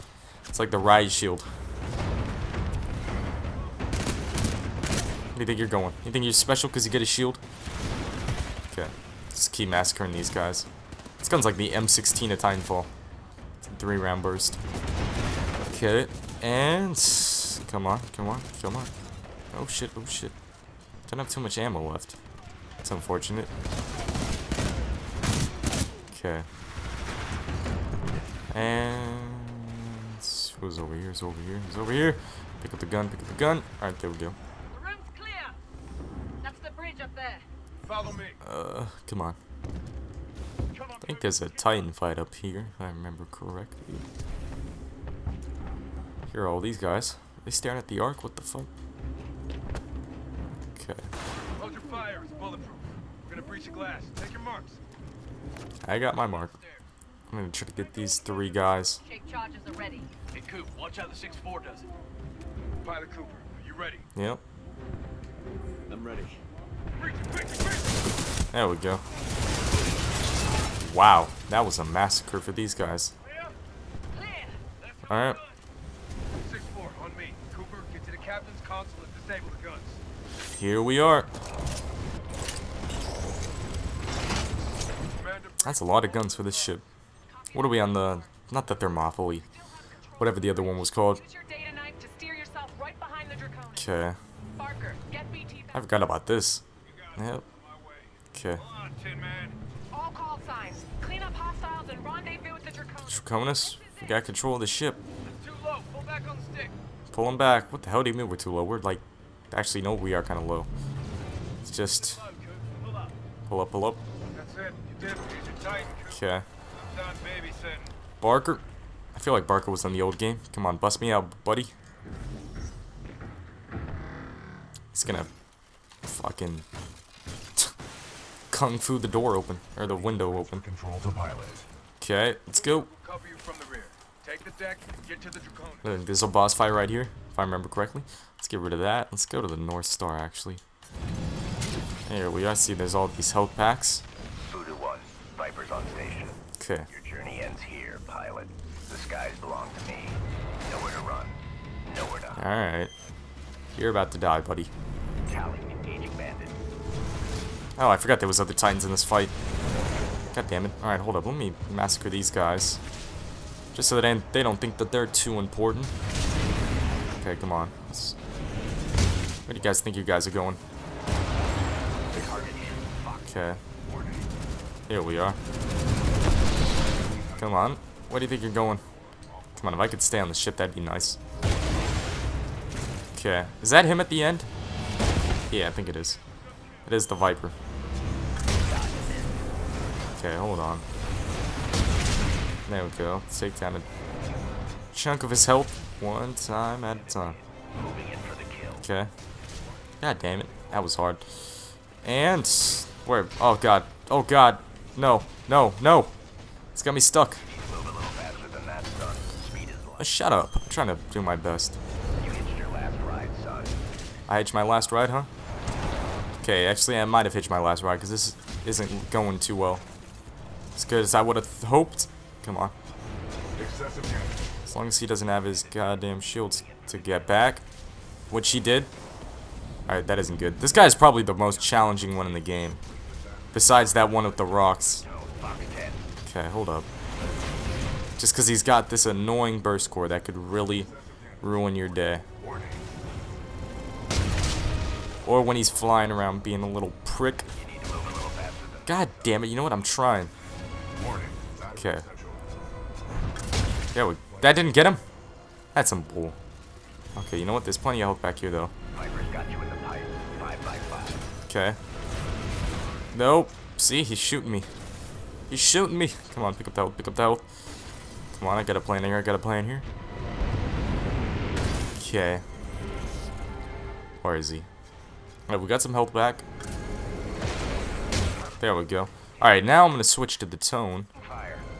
It's like the Rise shield. Where do you think you're going? You think you're special because you get a shield? Okay. Just keep massacring these guys. This gun's like the M16 of Titanfall. It's a three round burst. Okay. And... Come on, come on, come on. Oh shit, oh shit. Don't have too much ammo left. It's unfortunate. Okay. And who's over here? Who's over here? Who's over here? Pick up the gun, pick up the gun. Alright, there we go. The room's clear. That's the bridge up there. Follow me. Uh, come on. Come on. I think there's a Titan fight up here, if I remember correctly. Here are all these guys. Are they staring at the Ark? What the fuck? Okay. Hold your fire. It's bulletproof. We're gonna breach the glass. Take your marks. I got my mark. There. I'm gonna try to get these three guys. Shake charges are ready. Hey, Coop, watch how the 6-4 does it. Pilot Cooper, are you ready? Yep. I'm ready. There we go. Wow, that was a massacre for these guys. Clear? Clear. Left All right. 6-4, on me. Cooper, get to the captain's console and disable the guns. Here we are. That's a lot of guns for this ship. What are we on the... Not the Thermopylae. Whatever the other one was called. Use your data knife to steer yourself right behind the Draconis. Okay. Barker, get BT I back. forgot about this. Yep. on my way. Okay. Come on, Tin Man. All call signs. Clean up hostiles and rendezvous with the Draconis. Draconis, we got control of the ship. It's. Pull back on the stick. Pull him back. What the hell do you mean we're too low? We're like... Actually, no, we are kind of low. It's just... Come on, Coop. Pull up. Pull up, pull up. That's it. You did it. Use your Titan, Coop. Okay. I'm done babysitting. Barker. I feel like Barker was in the old game. Come on, bust me out, buddy. He's gonna fucking kung fu the door open or the window open. Control to pilot. Okay, let's go. We'll cover you from the rear. Take the deck get to the Draconis. There's a boss fight right here, if I remember correctly. Let's get rid of that. Let's go to the Northstar, actually. There we are. See, there's all these health packs. Okay. Your journey ends here, pilot. The skies belong to me. Nowhere to run. Nowhere to hide. Alright. You're about to die, buddy. Tally, engaging bandit. Oh, I forgot there was other Titans in this fight. God damn it. Alright, hold up. Let me massacre these guys. Just so that they don't think that they're too important. Okay, come on. Let's... Where do you guys think you guys are going? Okay. Here we are. Come on. Where do you think you're going? Come on, if I could stay on the ship, that'd be nice. Okay. Is that him at the end? Yeah, I think it is. It is the Viper. Okay, hold on. There we go. Take down a chunk of his health one time at a time. Okay. God damn it. That was hard. And where? Oh god. Oh god. No. No. No. It's got me stuck. Oh, shut up. I'm trying to do my best. I hitched my last ride, huh? Okay, actually I might have hitched my last ride because this isn't going too well. As good as I would have hoped. Come on. As long as he doesn't have his goddamn shields to get back. Which he did. Alright, that isn't good. This guy is probably the most challenging one in the game. Besides that one with the rocks. Okay, hold up. Just because he's got this annoying burst core that could really ruin your day. Or when he's flying around being a little prick. God damn it, you know what? I'm trying. Okay. Yeah, we, that didn't get him? That's some bull. Okay, you know what? There's plenty of health back here, though. Okay. Nope. See, he's shooting me. He's shooting me. Come on, pick up the health, pick up the health. Come on, I got a plan here, I got a plan here. Okay. Where is he? Alright, we got some health back. There we go. Alright, now I'm to switch to the tone.